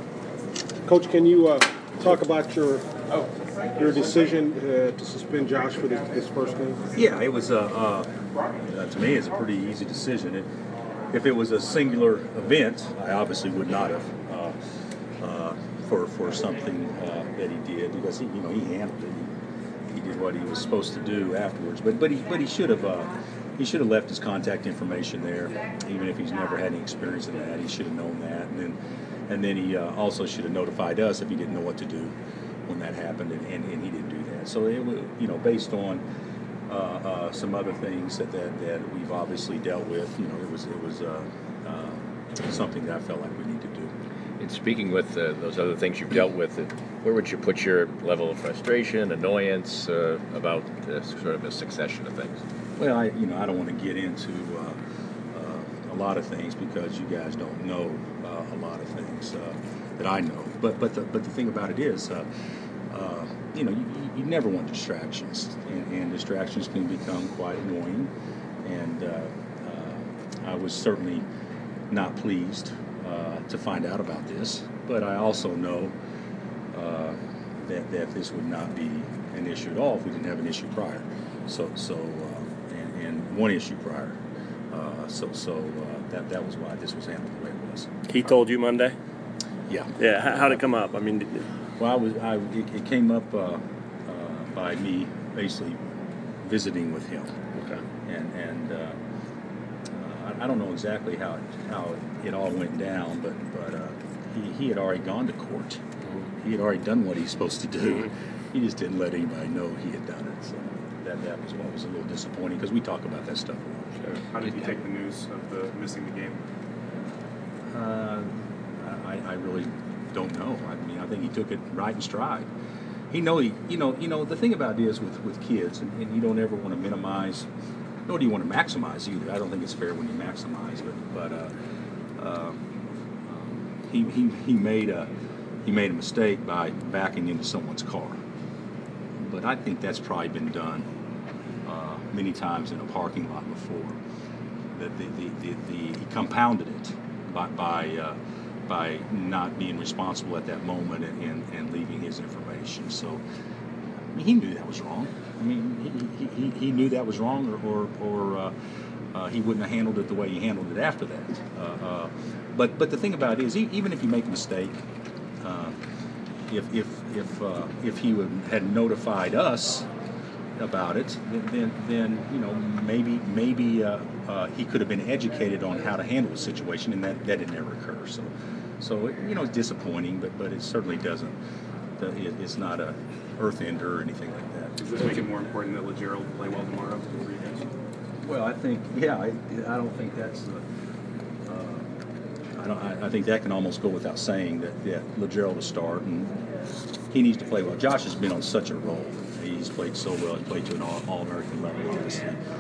Coach, can you uh, talk about your your decision uh, to suspend Josh for this, this first game? Yeah, it was a uh, uh, to me it's a pretty easy decision. It, if it was a singular event, I obviously would not have uh, uh, for for something uh, that he did because he you know he handled it. He, he did what he was supposed to do afterwards. But but he but he should have. He should have left his contact information there, even if he's never had any experience in that. He should have known that, and then, and then he uh, also should have notified us if he didn't know what to do when that happened, and, and, and he didn't do that. So it was, you know, based on uh, uh, some other things that, that that we've obviously dealt with, you know, it was it was uh, uh, something that I felt like we need to do. Speaking with uh, those other things you've dealt with, where would you put your level of frustration, annoyance uh, about sort of a succession of things? Well, I you know I don't want to get into uh, uh, a lot of things because you guys don't know uh, a lot of things that I know. But but the, but the thing about it is, you know, you, you never want distractions, and, and distractions can become quite annoying. And I was certainly not pleased uh, to find out about this, but I also know uh, that that this would not be an issue at all if we didn't have an issue prior. So so. Uh, and, and one issue prior. Uh, so so uh, that that was why this was handled the way it was. He told you Monday. Yeah. Yeah. How, how'd it come up? I mean, did- Well, I was I it, it came up uh, uh, by me basically visiting with him, okay. and and I, I don't know exactly how it, how it all went down, but but uh, he he had already gone to court. He had already done what he's supposed to do. He just didn't let anybody know he had done it. So that that was what was a little disappointing because we talk about that stuff a lot. How did you take the news of the missing the game? Uh, I, I really don't know. I mean, I think he took it right in stride. He know he, you know, you know. The thing about it is with with kids, and, and you don't ever want to minimize, nor do you want to maximize either. I don't think it's fair when you maximize, but but uh, uh, he, he he made a he made a mistake by backing into someone's car. But I think that's probably been done uh, many times in a parking lot before. That the, the, the, the, he compounded it by by, uh, by not being responsible at that moment and, and, and leaving his information. So mean, he knew that was wrong. I mean, he, he, he, knew that was wrong, or or, or uh, uh, he wouldn't have handled it the way he handled it after that. Uh, uh, but but the thing about it is, even if you make a mistake, uh, if if if uh, if he would, had notified us about it, then then, you know maybe maybe he could have been educated on how to handle the situation, and that that did never occur. So so you know it's disappointing, but but it certainly doesn't. it's not a earth ender or anything like that. Does this make it more important that Lagerald play well tomorrow for you guys? Well, I think, yeah, I, I don't think that's, uh, uh, I don't, I, I think that can almost go without saying that, that Lagerald to start and he needs to play well. Josh has been on such a roll. He's played so well. He played to an all, all-American level, obviously,